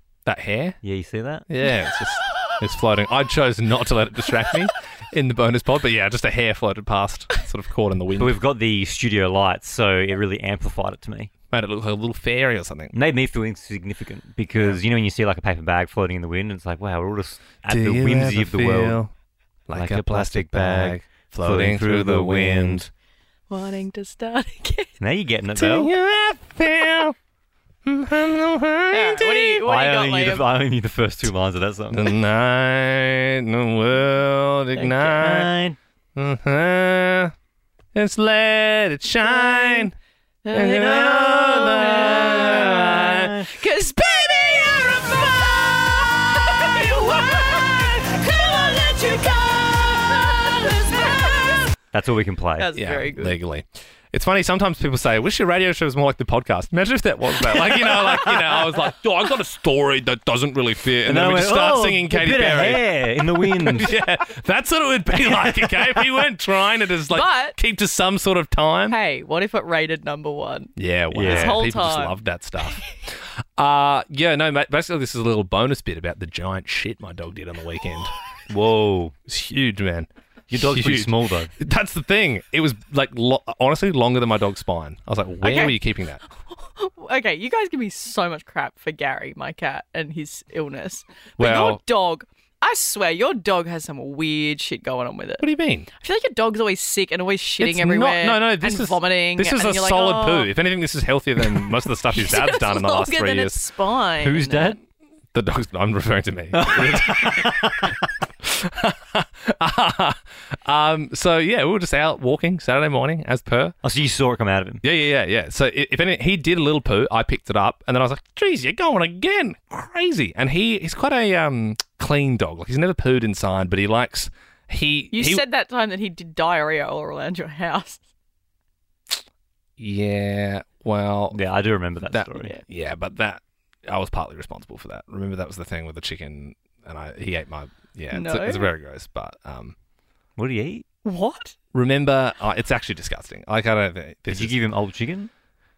that hair, yeah, you see that? yeah, it's just it's floating. I chose not to let it distract me in the bonus pod, but yeah, just a hair floated past, sort of caught in the wind, But we've got the studio lights, so it really amplified it to me. made it look like a little fairy or something. It made me feel insignificant because you know when you see like a paper bag floating in the wind, it's like wow, we're all just at Do the you whimsy ever of the world. feel like a plastic bag floating through the wind? wanting to start again. Now you're getting it, Do though. you ever feel? Alright, what do you, what do you I got, only, knew Liam? the, I only knew the first two lines of that song. The night in the world ignite. Nine. Uh-huh. Let's let it shine. It all matters. Cause baby, you're a firework. Come on, let your colors burn. That's all we can play. That's very good. legally. It's funny, sometimes people say, wish your radio show was more like the podcast. Imagine if that was that. Like, you know, like, you know, I was like, oh, I've got a story that doesn't really fit. And, then I we went, just start "Oh, singing a Katy bit of Perry. hair in the wind. Yeah, that's what it would be like, okay? If we weren't trying to just like But- keep to some sort of time. Hey, what if it rated number one? Yeah, wow. This whole People just time. loved that stuff. uh, yeah, no, mate, basically this is a little bonus bit about the giant shit my dog did on the weekend. Whoa, It's huge, man. your dog's pretty Huge. small though. That's the thing. It was like lo- honestly longer than my dog's spine. I was like, where Okay. were you keeping that? Okay, you guys give me so much crap for Gary, my cat, and his illness. But your Well- dog, I swear, your dog has some weird shit going on with it. What do you mean? I feel like your dog's always sick and always shitting It's everywhere. Not, no, no. This and is vomiting. This is and a you're like, solid "Oh." poo. If anything, this is healthier than most of the stuff his dad's It's done in the last longer three than years. Its spine. Who's dad? The dog's. I'm referring to me. um, so yeah, we were just out walking Saturday morning, as per. Oh, so you saw it come out of him. Yeah, yeah, yeah, yeah. So i- if any, he did a little poo, I picked it up, and then I was like, "Geez, you're going again, crazy!" And he he's quite a um clean dog. Like he's never pooed inside, but he likes he. You he- said that time that he did diarrhea all around your house. yeah. Well, Yeah, I do remember that, that story. yeah. but that I was partly responsible for that. Remember that was the thing with the chicken, and I he ate my yeah. It's, No. it's where it goes, but um. What do you eat? What? Remember, uh, it's actually disgusting. Like I don't think Did this you is- give him old chicken?